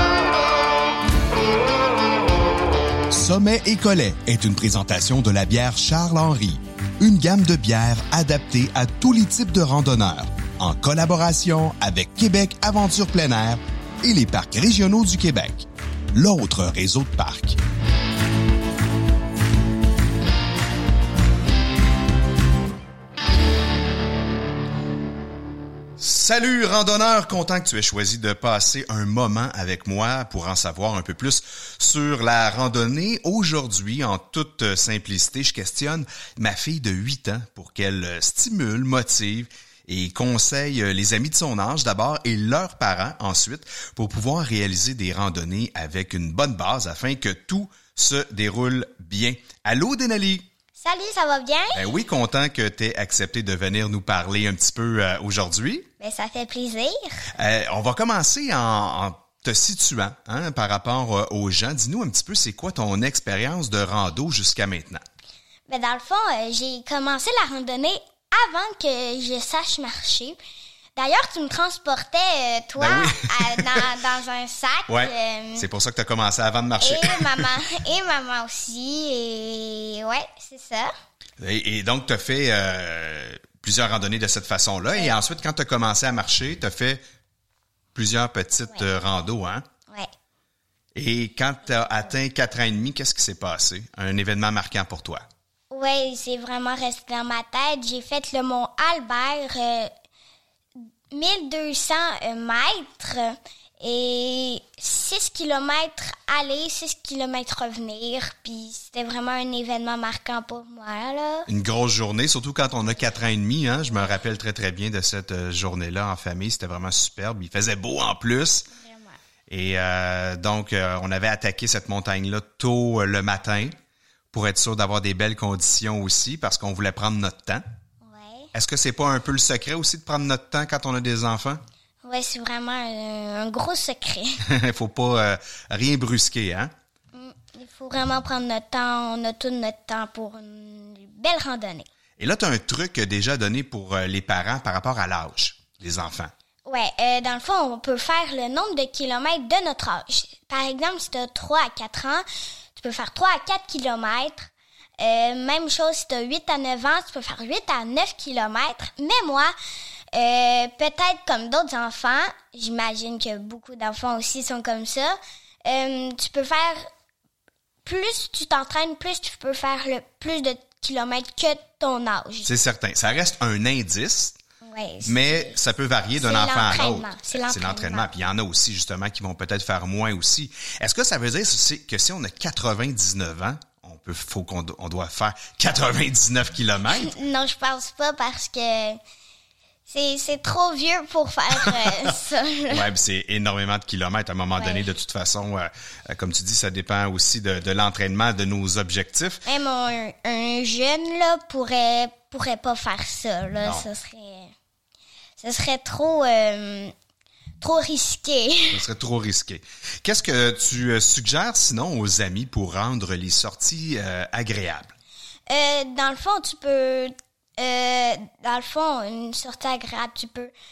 Sommet et Collet est une présentation de la bière Charles-Henri, une gamme de bières adaptée à tous les types de randonneurs, en collaboration avec Québec Aventure Plein Air et les parcs régionaux du Québec, l'autre réseau de parcs. Salut randonneur, content que tu aies choisi de passer un moment avec moi pour en savoir un peu plus sur la randonnée. Aujourd'hui, en toute euh, simplicité, je questionne ma fille de 8 ans pour qu'elle euh, stimule, motive et conseille euh, les amis de son âge d'abord et leurs parents ensuite pour pouvoir réaliser des randonnées avec une bonne base afin que tout se déroule bien. Allô Denali? Salut, ça va bien? Ben oui, content que tu aies accepté de venir nous parler un petit peu euh, aujourd'hui. Ben, ça fait plaisir. Euh, on va commencer en, en te situant hein, par rapport euh, aux gens. Dis-nous un petit peu, c'est quoi ton expérience de rando jusqu'à maintenant? Ben, dans le fond, euh, j'ai commencé la randonnée avant que je sache marcher. D'ailleurs, tu me transportais, euh, toi, Ben oui. à- dans, dans un sac. Ouais, euh, c'est pour ça que tu as commencé avant de marcher. et maman, et maman aussi, et ouais, c'est ça. Et, et donc, tu as fait euh, plusieurs randonnées de cette façon-là. Et ensuite, quand tu as commencé à marcher, tu as fait plusieurs petites euh, randos. Hein? Ouais. Et quand tu as atteint quatre ans et demi, qu'est-ce qui s'est passé? Un événement marquant pour toi? Ouais, c'est vraiment resté dans ma tête. J'ai fait le mont Albert, euh, 1200 euh, mètres et 6 km aller, 6 km revenir. Puis c'était vraiment un événement marquant pour moi, là. Une grosse journée, surtout quand on a quatre ans et demi. Hein? Je me rappelle très, très bien de cette euh, journée-là en famille. C'était vraiment superbe. Il faisait beau en plus. Et euh, donc, euh, on avait attaqué cette montagne-là tôt euh, le matin pour être sûr d'avoir des belles conditions aussi parce qu'on voulait prendre notre temps. Ouais. Est-ce que c'est pas un peu le secret aussi de prendre notre temps quand on a des enfants? Ouais, c'est vraiment un, un gros secret. Il faut pas euh, rien brusquer, hein? Il faut vraiment prendre notre temps. On a tout notre temps pour une belle randonnée. Et là, tu as un truc euh, déjà donné pour euh, les parents par rapport à l'âge des enfants. Ouais, euh, dans le fond, on peut faire le nombre de kilomètres de notre âge. Par exemple, si tu as 3 à 4 ans, tu peux faire 3 à 4 kilomètres. Euh, même chose si tu as 8 à 9 ans, tu peux faire 8 à 9 kilomètres. Mais moi, euh, peut-être comme d'autres enfants, j'imagine que beaucoup d'enfants aussi sont comme ça, euh, tu peux faire plus tu t'entraînes, plus tu peux faire le plus de kilomètres que ton âge. C'est certain. Ça reste un indice, Ouais, c'est- mais ça peut varier d'un c'est enfant à l'entraînement. l'autre. C'est l'entraînement. Puis il y en a aussi, justement, qui vont peut-être faire moins aussi. Est-ce que ça veut dire c'est- que si on a 99 ans, on peut, faut qu'on do- on doit faire 99 kilomètres? Non, je pense pas parce que c'est c'est trop vieux pour faire euh, ça. là. Ouais, puis c'est énormément de kilomètres à un moment donné. De toute façon, euh, euh, comme tu dis, ça dépend aussi de, de l'entraînement, de nos objectifs. Même un, un jeune là pourrait pourrait pas faire ça là, Non. ce serait ce serait trop euh, trop risqué. Ce serait trop risqué. Qu'est-ce que tu euh, suggères sinon aux amis pour rendre les sorties euh, agréables? Euh, dans le fond, tu peux euh, dans le fond une sortie agréable, tu peux